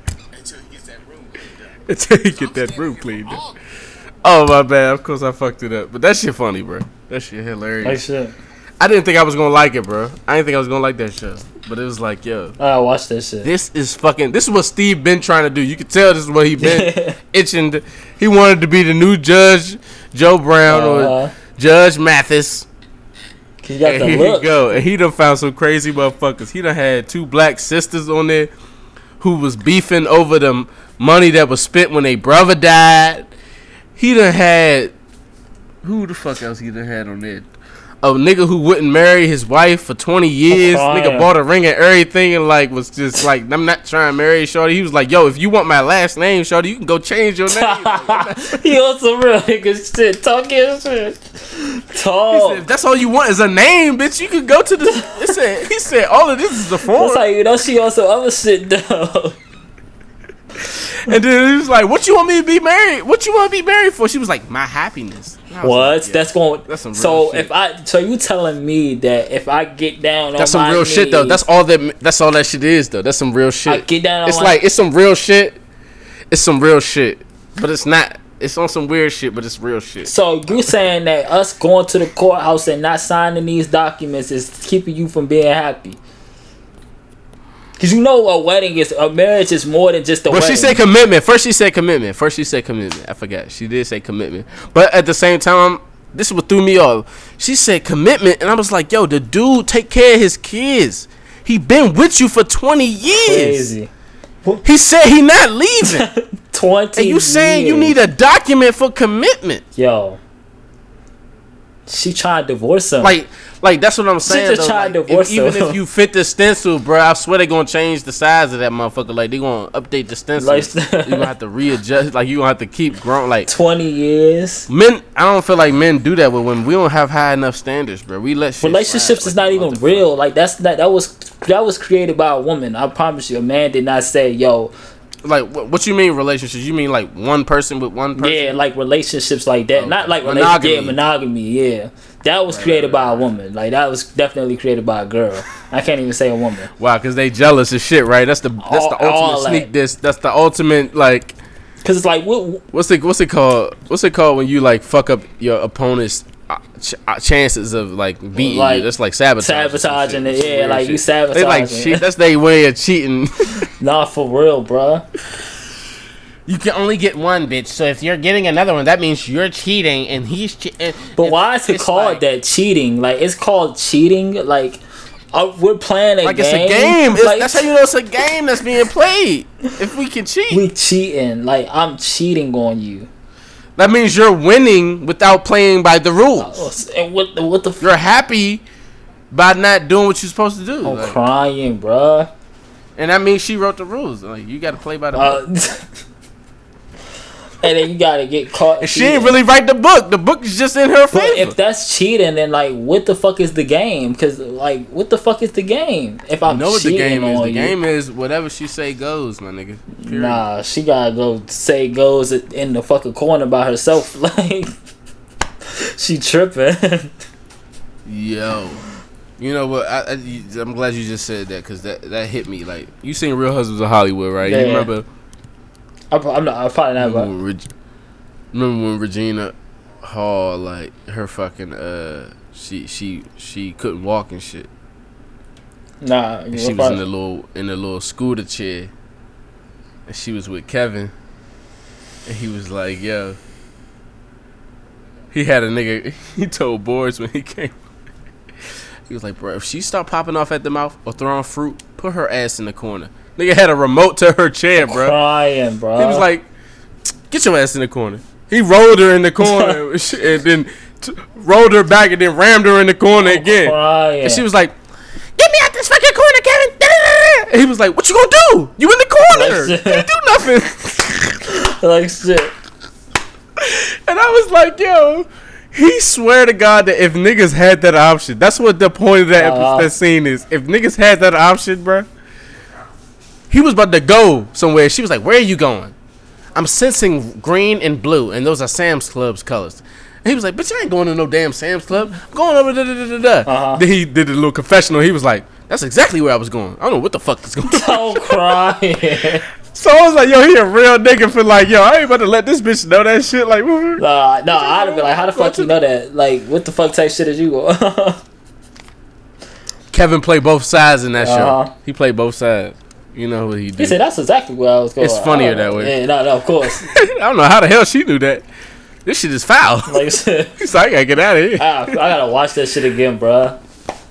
until he gets that room cleaned up. until he So get I'm that room cleaned up. Oh my bad. Of course I fucked it up. But that shit funny, bro. That shit Like hilarious. shit. I didn't think I was gonna like it, bro. I didn't think I was gonna like that show. But it was like, yo, I watch this shit. this is fucking. This is what Steve been trying to do. You can tell this is what he been itching. To, he wanted to be the new Judge Joe Brown or Uh, Judge Mathis. he got And the here look. you go. And he done found some crazy motherfuckers. He done had two black sisters on there who was beefing over the money that was spent when they brother died. He done had who the fuck else he done had on there? A nigga who wouldn't marry his wife for 20 years. crying. Nigga bought a ring and everything and like was just like, I'm not trying to marry Shorty. He was like, yo, if you want my last name, Shorty, you can go change your name. Like, he on some real nigga shit. Talking shit. He Talk. said, if that's all you want is a name, bitch, you could go to the. It said, he said, all of this is a form. That's how you know she on some other shit though. And then he was like, "What you want me to be married? What you want to be married for?" She was like, "My happiness." And I was What? like, yeah. That's going. That's some real so shit. if I, so you telling me that if I get down That's on some my real shit though. That's all that. That's all that shit is though. That's some real shit. I get down on It's my- like it's some real shit. It's some real shit, but it's not. It's on some weird shit, but it's real shit. So you saying that us going to the courthouse and not signing these documents is keeping you from being happy? Cause you know a wedding is a marriage is more than just a But wedding. she said commitment. First she said commitment. First she said commitment. I forgot. She did say commitment. But at the same time, this is what threw me off. She said commitment, and I was like, "Yo, the dude take care of his kids. He been with you for twenty years. crazy. He said he not leaving." Twenty. And you saying you need a document for commitment? yo? She tried to divorce him. Like, like that's what I'm saying. just though. trying to Like, divorce if, even if you fit the stencil, bro, I swear they gonna change the size of that motherfucker. Like they gonna update the stencil. Like- you gonna have to readjust. Like you gonna have to keep growing. Like twenty years. men, I don't feel like men do that with women. We don't have high enough standards, bro. We let shit Relationships slide. is Like, not even real. Like that's not that was that was created by a woman. I promise you. A man did not say, "Yo? Like what, what you mean relationships? You mean like one person with one person? yeah, like relationships like that. Not like monogamy. Monogamy. Yeah, monogamy. Yeah, that was created by a woman. Like that was definitely created by a girl. I can't even say a woman. Wow, because they jealous as shit, right? That's the that's All- the ultimate that. sneak. This that's the ultimate like Cause it's like what, What's it What's it called? What's it called when you like fuck up your opponent's ch- uh, chances of like beating Like, you? That's like sabotage. sabotaging it, yeah, weird like you shit. They like sabotaging cheat. That's their way of cheating. nah for real, bruh. you can only get one, bitch. So if you're getting another one, that means you're cheating and he's cheating. But why is it called that cheating? Like it's called cheating. Like uh, we're playing a Like game. it's a game. It's- Like, that's how you know it's a game that's being played. If we can cheat, we cheating. Like I'm cheating on you. That means you're winning without playing by the rules. Oh, And what the what the f- You're happy by not doing what you're supposed to do. I'm Like, crying, bruh. and that means she wrote the rules. Like you got to play by the. Uh, and then you gotta get caught. She didn't really write the book. The book is just in her But favor. if that's cheating, then like, what the fuck is the game? Because like, what the fuck is the game? If I'm You know what the cheating game is? The you, game is whatever she say goes, my nigga. Period. nah, she gotta go say goes in the fucking corner by herself. Like, she tripping. Yo. You know what? I, I, am glad you just said that because that, that hit me. Like, you seen Real Husbands of Hollywood, right? Yeah. You remember, I'm, I'm not. I'm probably not. remember, Reg- remember when Regina Hall, like, her fucking, uh, she she she couldn't walk and shit. nah, And she was in the little in the little scooter chair, and she was with Kevin, and he was like, "Yo." He had a nigga. He told Boris when he came. He was like, "Bro, if she start popping off at the mouth or throwing fruit, put her ass in the corner." Nigga had a remote to her chair, bro. crying, bro. He was like, "Get your ass in the corner." He rolled her in the corner and then t- rolled her back and then rammed her in the corner again. crying. And she was like, "Get me out this fucking corner, Kevin!" And he was like, "What you gonna do? You in the corner? Can't do nothing." like shit. and I was like, "Yo." He swear to God that if niggas had that option, that's what the point of that, Uh-huh. that scene is. If niggas had that option, bruh, he was about to go somewhere. She was like, "Where are you going?" I'm sensing green and blue, and those are Sam's Club's colors. And he was like, "Bitch, I ain't going to no damn Sam's Club. I'm going over da da da da da." Uh-huh. Then he did a little confessional. He was like, "That's exactly where I was going. I don't know what the fuck is going on." I'm crying. so I was like, "Yo, he a real nigga for like, yo, I ain't about to let this bitch know that shit." Like. Nah, nah, I'd have been like, how the fuck you know that? Like, what the fuck type shit is you? Going? Kevin played both sides in that Uh-huh. show. He played both sides. You know what he did. he said that's exactly what I was going. It's funnier that way. Yeah, no, no, of course. I don't know how the hell she knew that. This shit is foul. like I said, He's like, I gotta get out of here. I, I gotta watch that shit again, bruh.